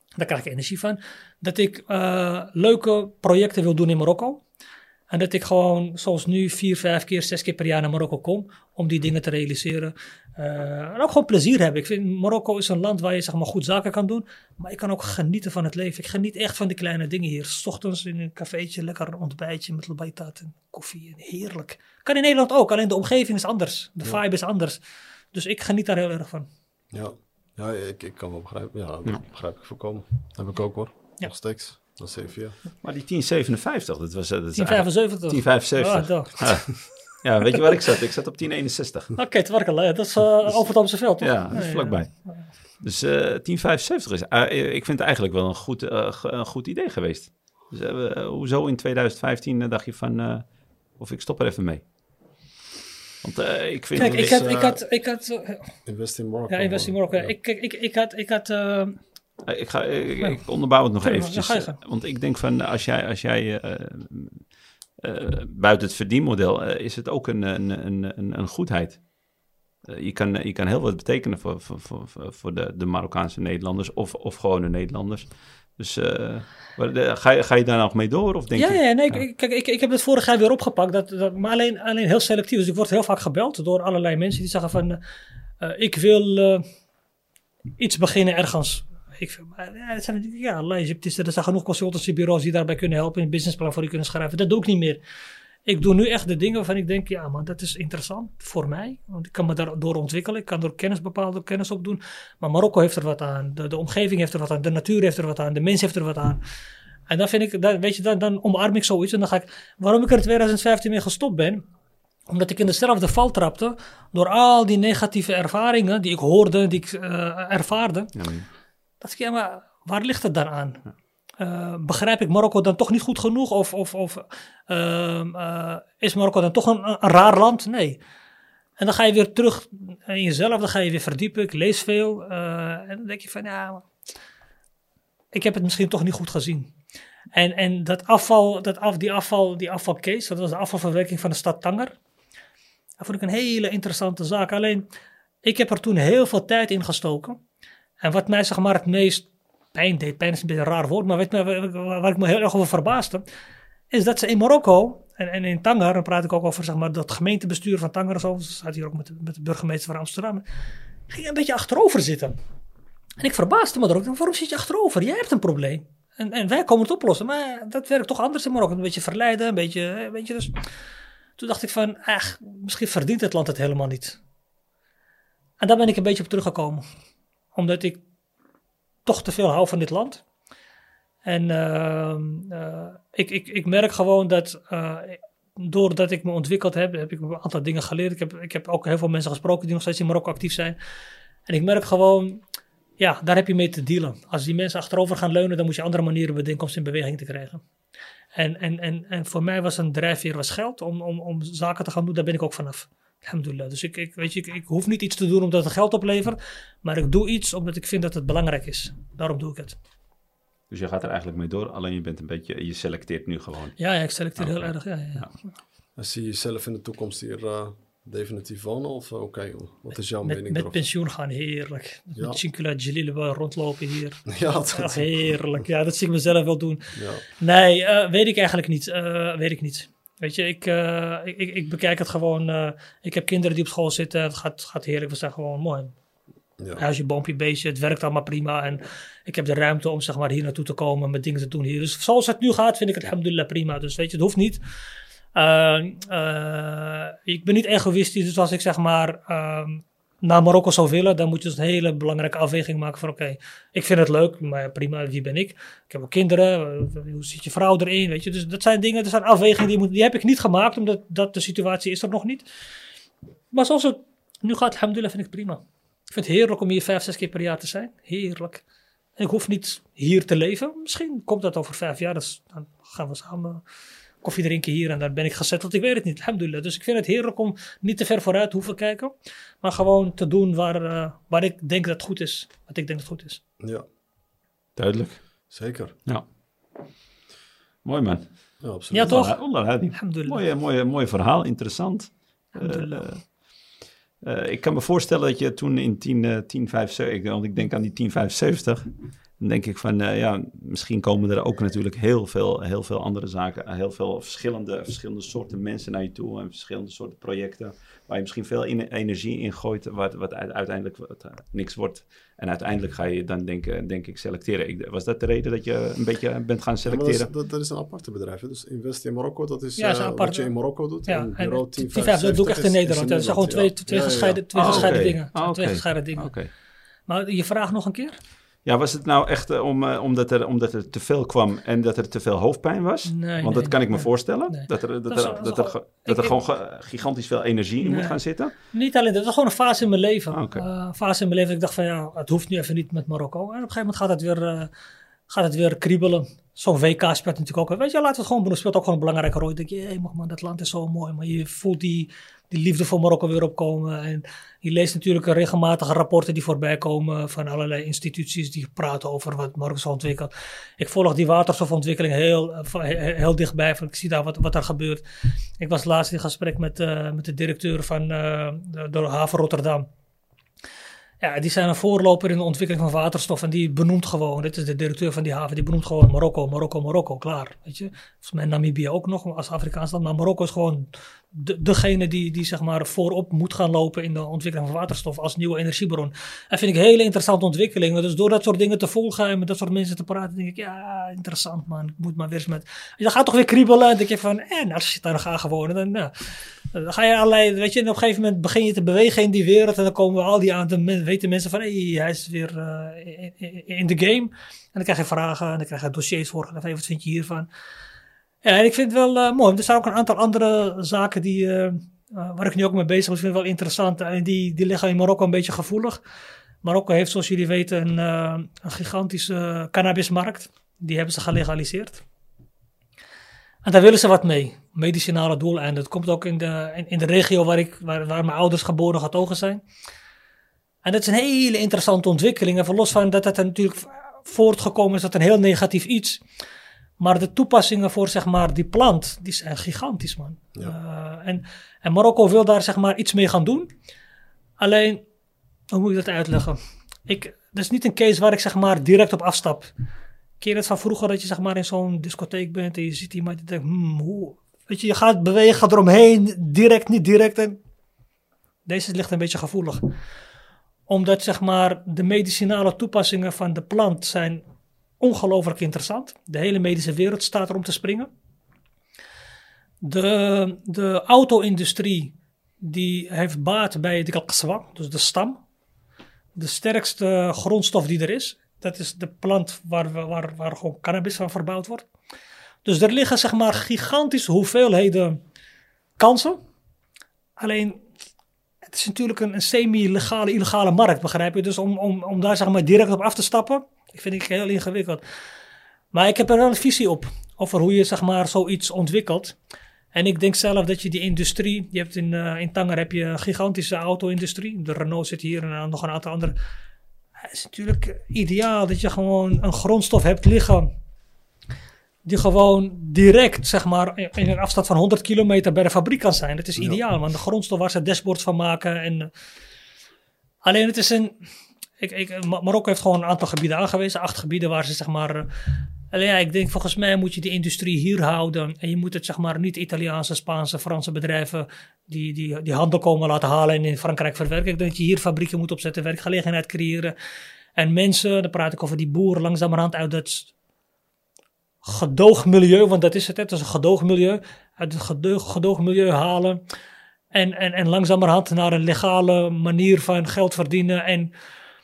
daar krijg ik energie van, dat ik eh, leuke projecten wil doen in Marokko. En dat ik gewoon, zoals nu, vier, vijf keer, zes keer per jaar naar Marokko kom. Om die dingen te realiseren. Uh, en ook gewoon plezier hebben. Ik vind Marokko is een land waar je zeg maar, goed zaken kan doen. Maar ik kan ook genieten van het leven. Ik geniet echt van die kleine dingen hier. S ochtends in een cafeetje, lekker ontbijtje met lbaitat en koffie. En heerlijk. Kan in Nederland ook, alleen de omgeving is anders. De vibe is anders. Dus ik geniet daar heel erg van. Ja, ja ik, ik kan wel begrijpen. Ja, dat begrijp ik voorkomen. Dat heb ik ook hoor. Nog steeds. Dat is even, ja. Maar die 1057, dat was... Dat 1075. 1075. Ah, ja. weet je waar ik zat? Ik zat op 1061. Oké, okay, het werkt al. Dat is uh, over het Amsterdam toch? Ja, dat is vlakbij. Dus uh, 1075 is... Uh, ik vind het eigenlijk wel een goed, een goed idee geweest. Dus, hoezo in 2015 dacht je van... of ik stop er even mee? Want uh, ik vind... Kijk, ik had... ik had, ik had uh, invest in Marokko. Ja, invest in Marokko. Ik, ik, ik, ik had... Ik had uh, ik, ga, ik, ik, onderbouw het nog ja, eventjes. Want ik denk van, als jij, als jij buiten het verdienmodel, is het ook een, een, een, een goedheid. je, kan, je kan heel wat betekenen voor, voor, voor, voor de, de Marokkaanse Nederlanders of, of gewone Nederlanders. Dus uh, ga, je, ga je daar nog mee door? Of denk ja, je, ja, nee, ja. Kijk, ik, ik heb het vorig jaar weer opgepakt, dat, dat, maar alleen, alleen heel selectief. Dus ik word heel vaak gebeld door allerlei mensen die zeggen van, uh, ik wil uh, iets beginnen ergens. Ik, ja, het zijn, ja, er zijn genoeg consultancybureaus die daarbij kunnen helpen, een businessplan voor je kunnen schrijven. Dat doe ik niet meer. Ik doe nu echt de dingen waarvan ik denk, ja man, dat is interessant voor mij. Want ik kan me daardoor ontwikkelen. Ik kan door kennis bepaalde kennis opdoen. Maar Marokko heeft er wat aan. De, omgeving heeft er wat aan. De natuur heeft er wat aan. De mens heeft er wat aan. En dan vind ik, weet je, dan, dan omarm ik zoiets. En dan ga ik, waarom ik er in 2015 mee gestopt ben, omdat ik in dezelfde val trapte door al die negatieve ervaringen die ik hoorde, die ik uh, ervaarde. Ja. Dat ik, ja, maar waar ligt het dan aan? Uh, begrijp ik Marokko dan toch niet goed genoeg? Of, of, of uh, uh, is Marokko dan toch een, een, raar land? Nee. En dan ga je weer terug in jezelf, dan ga je weer verdiepen. Ik lees veel. en dan denk je van, ja, ik heb het misschien toch niet goed gezien. En, en dat afval, dat af, die, afval, die afvalcase, dat was de afvalverwerking van de stad Tanger. Dat vond ik een hele interessante zaak. Alleen, ik heb er toen heel veel tijd in gestoken. En wat mij zeg maar het meest pijn deed, pijn is een beetje een raar woord, maar weet je, waar ik me heel erg over verbaasde, is dat ze in Marokko en, en in Tanger, dan praat ik ook over zeg maar, dat gemeentebestuur van Tanger, zo, staat hier ook met, met de burgemeester van Amsterdam, ging een beetje achterover zitten. En ik verbaasde me er ook, waarom zit je achterover? Jij hebt een probleem. En, en wij komen het oplossen, maar dat werkt toch anders in Marokko. Een beetje verleiden, een beetje, weet je, dus... Toen dacht ik van, ach, misschien verdient het land het helemaal niet. En daar ben ik een beetje op teruggekomen. Omdat ik toch te veel hou van dit land. En uh, uh, ik, ik, ik merk gewoon dat uh, doordat ik me ontwikkeld heb, heb ik een aantal dingen geleerd. Ik heb, ik heb ook heel veel mensen gesproken die nog steeds in Marokko actief zijn. En ik merk gewoon, ja, daar heb je mee te dealen. Als die mensen achterover gaan leunen, dan moet je andere manieren bedenken om ze in beweging te krijgen. En, en, en, en voor mij was een drijfveer was geld om, om, om zaken te gaan doen, daar ben ik ook vanaf. Alhamdulillah. Dus ik, ik, weet je, ik, ik, hoef niet iets te doen omdat het geld oplevert, maar ik doe iets omdat ik vind dat het belangrijk is. Daarom doe ik het. Dus je gaat er eigenlijk mee door, alleen je bent een beetje, je selecteert nu gewoon. Ja, ja ik selecteer heel erg. Ja, ja. ja. Zie je jezelf in de toekomst hier uh, definitief wonen of uh, oké, okay, wat is jouw met, mening Met pensioen gaan, heerlijk. Ja. Met Chinkula Jalil rondlopen hier. Ja, dat heerlijk. Ja, dat zie ik mezelf wel doen. Ja. Nee, uh, weet ik eigenlijk niet. weet ik niet. Weet je, ik, uh, ik, ik, bekijk het gewoon. Uh, ik heb kinderen die op school zitten. Het gaat, gaat heerlijk. We zijn gewoon mooi. Ja. Huisje, boompje, beestje. Het werkt allemaal prima. En ik heb de ruimte om zeg maar, hier naartoe te komen. Met dingen te doen hier. Dus zoals het nu gaat, vind ik het alhamdulillah prima. Dus weet je, het hoeft niet. Uh, ik ben niet egoïstisch. Dus als ik zeg maar ehm, naar Marokko zou willen, dan moet je dus een hele belangrijke afweging maken van oké, ik vind het leuk, maar prima, wie ben ik? Ik heb ook kinderen, hoe zit je vrouw erin, weet je? Dus dat zijn dingen, dat zijn afwegingen die, moet, die heb ik niet gemaakt, omdat dat de situatie is er nog niet. Maar zoals het nu gaat, alhamdulillah, vind ik prima. Ik vind het heerlijk om hier vijf, zes keer per jaar te zijn. Heerlijk. En ik hoef niet hier te leven. Misschien komt dat over vijf jaar, dus dan gaan we samen koffie drinken hier en dan ben ik gezetteld. Ik weet het niet, alhamdulillah. Dus ik vind het heerlijk om niet te ver vooruit te hoeven kijken. Maar gewoon te doen waar, uh, waar ik denk dat het goed is. Wat ik denk dat het goed is. Ja. Duidelijk. Zeker. Ja. Mooi man. Ja, absoluut. Ja, toch? Alhamdulillah. Mooie, mooie, mooi verhaal, interessant. Uh, uh, ik kan me voorstellen dat je toen in 10, 1075, want ik denk aan die 1075, dan denk ik van, eh, ja, misschien komen er ook natuurlijk heel veel, heel veel andere zaken, heel veel verschillende, verschillende soorten mensen naar je toe en verschillende soorten projecten, waar je misschien veel in- energie in gooit, wat, wat uiteindelijk wat, eh, niks wordt. En uiteindelijk ga je dan denken, denk ik selecteren. Ik, was dat de reden dat je een beetje bent gaan Ja, maar dat, is, selecteren? dat, dat is een aparte bedrijf. Hè? Dus Invest in Marokko, dat is, Ja, is een eh, apart- wat je in Marokko doet. Ja, en en bureau Team 10, 5, dat doe ik echt in Nederland. Dat zijn gewoon twee, twee, gescheiden, twee Ah, gescheiden dingen. Ah, Twee gescheiden dingen. Oké. Maar je vraagt nog een keer? Ja, was het nou echt eh, om, eh, omdat, er, omdat er te veel kwam en dat er te veel hoofdpijn was? Nee, Want nee, dat kan ik me nee. voorstellen. Dat er, dat Dat er, dat er, dat er gewoon ge- gigantisch veel energie in moet gaan zitten. Niet alleen dat, was gewoon een fase in mijn leven. Ah. Eh, een fase in mijn leven dat ik dacht van ja, het hoeft nu even niet met Marokko. En op een gegeven moment gaat het weer, eh, gaat het weer kriebelen. Zo'n WK speelt natuurlijk ook. Weet je, laten we het gewoon doen. Het speelt ook gewoon een belangrijke rol. Ik denk, jee, man, dat land is zo mooi. Maar je voelt die, die liefde voor Marokko weer opkomen. En je leest natuurlijk regelmatig rapporten die voorbij komen van allerlei instituties die praten over wat Marokko zo ontwikkelt. Ik volg die waterstofontwikkeling heel, eh, heel, dichtbij. Van, ik zie daar wat, wat er gebeurt. Ik was laatst in gesprek met, eh, met de directeur van eh, de haven Rotterdam. Ja, die zijn een voorloper in de ontwikkeling van waterstof. En die benoemt gewoon, dit is de directeur van die haven, die benoemt gewoon Marokko, Marokko, Marokko, klaar. Weet je? Volgens mij Namibië ook nog als Afrikaans land. Maar Marokko is gewoon de, degene die, die zeg maar voorop moet gaan lopen in de ontwikkeling van waterstof als nieuwe energiebron. En vind ik een hele interessante ontwikkeling. Dus door dat soort dingen te volgen en met dat soort mensen te praten, denk ik, ja, interessant man. Ik moet maar weer eens met... Je gaat toch weer kriebelen. En denk je van, eh, als je daar gaat gewoon. Dan, ja, ga je allerlei, weet je, en op een gegeven moment begin je te bewegen in die wereld. En dan komen al die aan, dan weten mensen van, hé, hey, hij is weer eh, in- de game. En dan krijg je vragen en dan krijg je dossiers voorgelegd. Hey, wat vind je hiervan? Ja, en ik vind het wel eh, mooi. Er zijn ook een aantal andere zaken die, eh, waar ik nu ook mee bezig ben. Ik vind wel interessant. En die, die liggen in Marokko een beetje gevoelig. Marokko heeft, zoals jullie weten, een, een gigantische cannabismarkt. Die hebben ze gelegaliseerd. En daar willen ze wat mee. Medicinale doeleinden. Dat komt ook in de, in, in de regio waar, ik, waar, waar mijn ouders geboren getogen zijn. En dat is een hele interessante ontwikkeling. Even los van dat het er natuurlijk voortgekomen is dat een heel negatief iets. Maar de toepassingen voor zeg maar, die plant, die zijn gigantisch, man. Ja. Eh, en, en Marokko wil daar zeg maar, iets mee gaan doen. Alleen, hoe moet ik dat uitleggen? Ik, dat is niet een case waar ik zeg maar, direct op afstap. Ken je het van vroeger dat je zeg maar, in zo'n discotheek bent en je ziet iemand die denkt, hmm, hoe... Weet je, je gaat bewegen, gaat eromheen, direct, niet direct. En deze ligt een beetje gevoelig. Omdat zeg maar, de medicinale toepassingen van de plant zijn ongelooflijk interessant. De hele medische wereld staat er om te springen. De, de auto-industrie die heeft baat bij de kalkswa, dus de stam. De sterkste grondstof die er is. Dat is de plant waar, waar, waar gewoon cannabis van verbouwd wordt. Dus er liggen zeg maar gigantische hoeveelheden kansen. Alleen, het is natuurlijk een, een semi-legale, illegale markt, begrijp je? Dus om, om, om daar zeg maar direct op af te stappen, ik vind ik heel ingewikkeld. Maar ik heb er wel een visie op, over hoe je zeg maar zoiets ontwikkelt. En ik denk zelf dat je die industrie, je hebt in, eh, in Tanger heb je een gigantische auto-industrie. De Renault zit hier en nog een aantal andere. Het is natuurlijk ideaal dat je gewoon een grondstof hebt liggen. Die gewoon direct, zeg maar, in een afstand van 100 kilometer bij de fabriek kan zijn. Dat is Ja. ideaal, want de grondstof waar ze dashboards van maken. En, eh, alleen het is een. Ik, ik, Ma- Marokko heeft gewoon een aantal gebieden aangewezen. Acht gebieden waar ze zeg maar. Alleen ik denk volgens mij moet je die industrie hier houden. En je moet het zeg maar niet Italiaanse, Spaanse, Franse bedrijven die, die, die handel komen laten halen en in Frankrijk verwerken. Ik denk dat je hier fabrieken moet opzetten, werkgelegenheid creëren. En mensen, dan praat ik over die boeren langzamerhand uit dat gedoogmilieu, want dat is het, het is een gedoogmilieu, uit het gedoog, gedoogmilieu halen. En, en, en langzamerhand naar een legale manier van geld verdienen en